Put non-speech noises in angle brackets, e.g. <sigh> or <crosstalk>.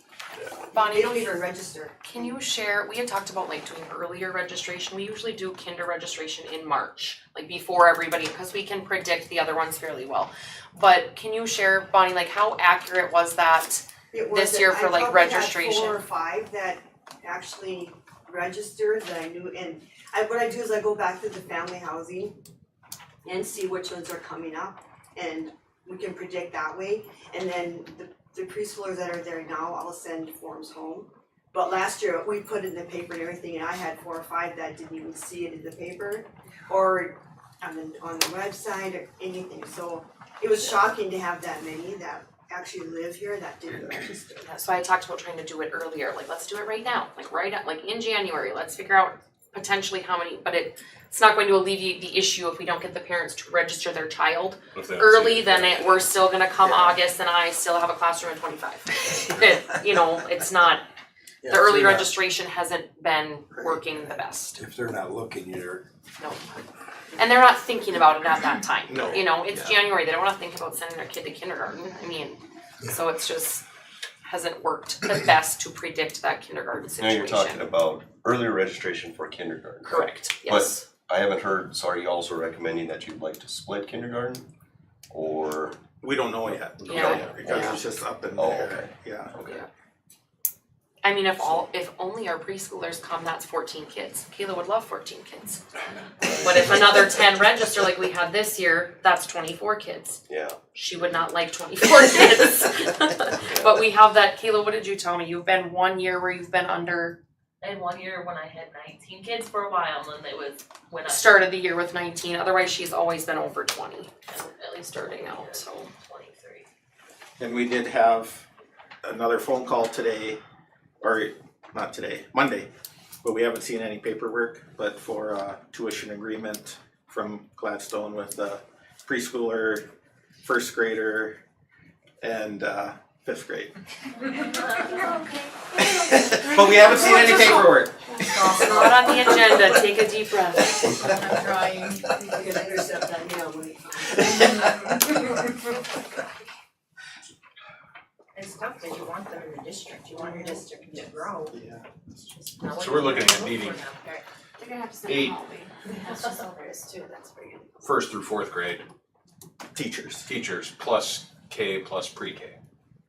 They Bonnie, don't even register. can you share, we had talked about like doing earlier registration, we usually do kinder registration in March, like before everybody, cause we can predict the other ones fairly well. But can you share, Bonnie, like how accurate was that? It This was- year for, like, I registration. probably had four or five that actually registered that I knew and I, what I do is I go back to the family housing and see which ones are coming up and we can predict that way. And then the, the preschoolers that are there now, I'll send forms home. But last year, we put in the paper and everything and I had four or five that didn't even see it in the paper or on the, on the website or anything. So it was shocking to have that many that actually live here that didn't register. So I talked about trying to do it earlier, like let's do it right now, like right, at- like in January, let's figure out potentially how many, but it, it's not going to alleviate the issue if we don't get the parents to register their child If they don't see early, then it, we're still gonna come August and I still have a classroom of twenty-five. It- you know, it's not, Yeah, the if early they're not- registration hasn't been working the best, If they're not looking, you're, no. And they're not thinking about it at that time, No. you know, it's January, they don't wanna think about sending their kid to kindergarten, I mean, so it's just, hasn't worked the best to predict that kindergarten Now situation. you're talking about earlier registration for kindergarten. Correct, But- yes, I haven't heard, so are you also recommending that you'd like to split kindergarten? Or, We don't know yet. Yeah. Yeah. Because it's just up in Oh, there, okay. yeah. okay. I mean, if all, if only our preschoolers come, that's fourteen kids, Kayla would love fourteen kids. But if another ten register like we had this year, that's twenty-four kids. <laughs> Yeah, she would not like 24 <laughs> kids. but we have that. Kayla, what did you tell me? You've been one year where you've been under, And one year when I had nineteen kids for a while, and then it was, went up started the year with 19. Otherwise, she's always been over 20 to at least starting out. So, twenty-three. <laughs> And we did have another phone call today, or not today, Monday. But we haven't seen any paperwork, but for a tuition agreement from Gladstone with a preschooler, first grader, and uh, fifth grade. But we haven't seen any paperwork. not on the agenda. Take a deep breath. I'm trying. You can intercept that now when it comes. It's tough because you want them in your district, you want your district to grow. So we're looking at needing They're gonna have to Eight. send all the, that's just over us too, that's for you. first through fourth grade Teachers. teachers plus K plus pre-K.